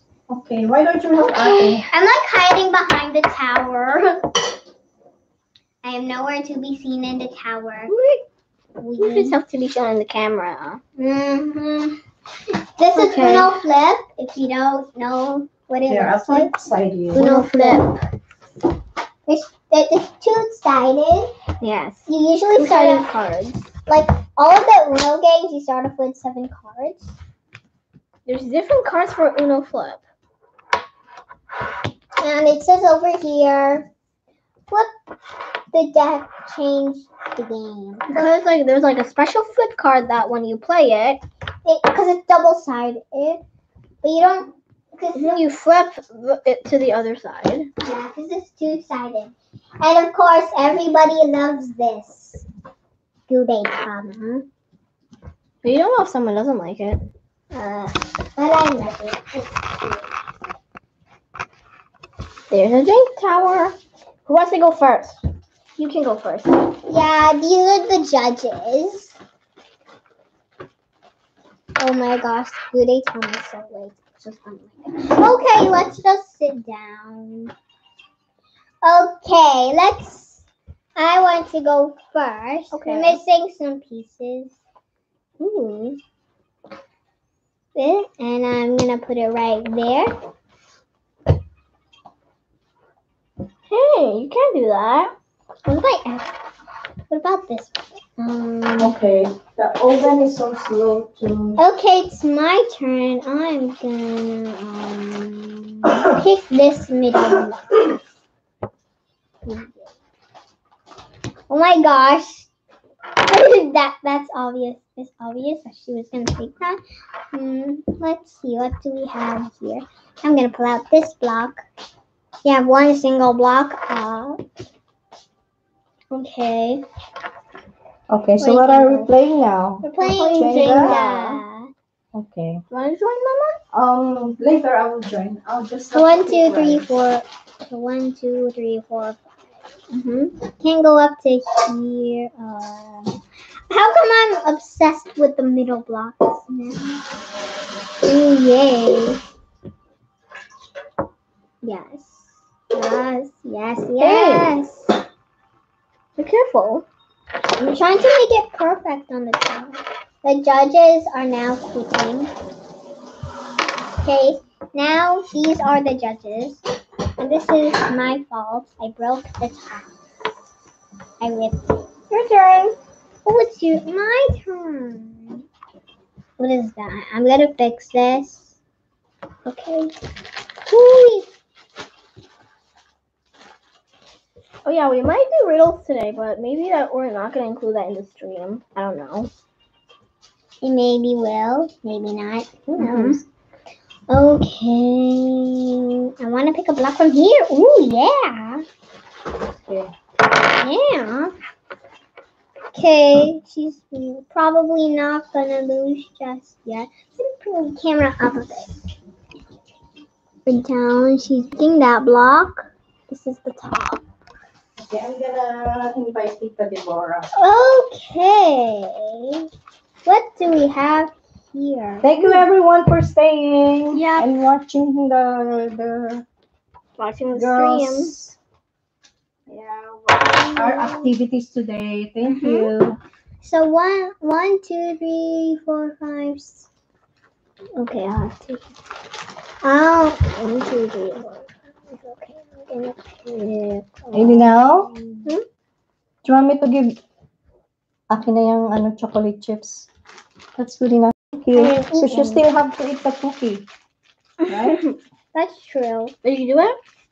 Okay, why don't you help Ate? I'm like hiding behind the tower. I am nowhere to be seen in the tower. You just have to be shown in the camera. hmm This is Uno Flip. If you don't know what it Here, looks like, put beside you. Uno flip. it's, it's two-sided. Yes. You usually start with cards. like all of the Uno games. You start off with seven cards. There's different cards for Uno flip. And it says over here, flip the deck, change the game. Because like there's like a special flip card that when you play it, Because it's double sided. But you don't, because you flip it to the other side. Yeah, because it's two sided. And of course, everybody loves this. Do they, Tom? But you don't know if someone doesn't like it. Uh, but I love it. There's a drink tower. Who wants to go first? You can go first. Yeah, these are the judges. Oh my gosh, do they tell me so late? Just my God. Okay, let's just sit down. Okay, let's. I want to go first. Okay. We're missing some pieces. Ooh. And I'm gonna put it right there. Hey, you can't do that. What about what about this? Um, Okay, the oven is so slow to. Okay, it's my turn. I'm gonna um, pick this middle one. Oh my gosh. that that's obvious. It's obvious that she was gonna take that. Hmm, let's see, what do we have here? I'm gonna pull out this block. You have one single block. Uh, okay. Okay, so what are we playing now? We're playing Jenga. Okay. You want to join, Mama? Um, later I will join. I'll just. One, two, three, four. One, two, three, four. Mm-hmm. Can't go up to here. Uh, how come I'm obsessed with the middle blocks now? Ooh, yay. Yes. Yes, yes, yes. Be careful. I'm trying to make it perfect on the top. The judges are now quitting. Okay, now these are the judges. And this is my fault. I broke the top. I ripped it. Your turn. Oh, it's you. My turn. What is that? I'm gonna fix this. Okay. Ooh, Oh yeah, we might do riddles today, but maybe that we're not gonna include that in the stream. I don't know. it maybe will, maybe not. Who Mhm. knows? Okay. I want to pick a block from here. Ooh, yeah. Okay. Yeah. Okay, she's probably not gonna lose just yet. Let me pull the camera up a bit. Put down. She's picking that block. This is the top. Okay, I'm gonna invite Tita Deborah. Okay. What do we have here? Thank you everyone for staying Yep. and watching the the Watching the stream. girls. Yeah, our activities today. Thank Mhm. you. So one, one, two, three, four, five. Okay, I have to. Oh, one, two, three, four, five. Okay, I'm. Maybe now? um, Do you want me to give akin na yung ano, chocolate chips? That's good enough. Thank you. Ayun, So she still have to eat the cookie. Right? That's true. Did you do it?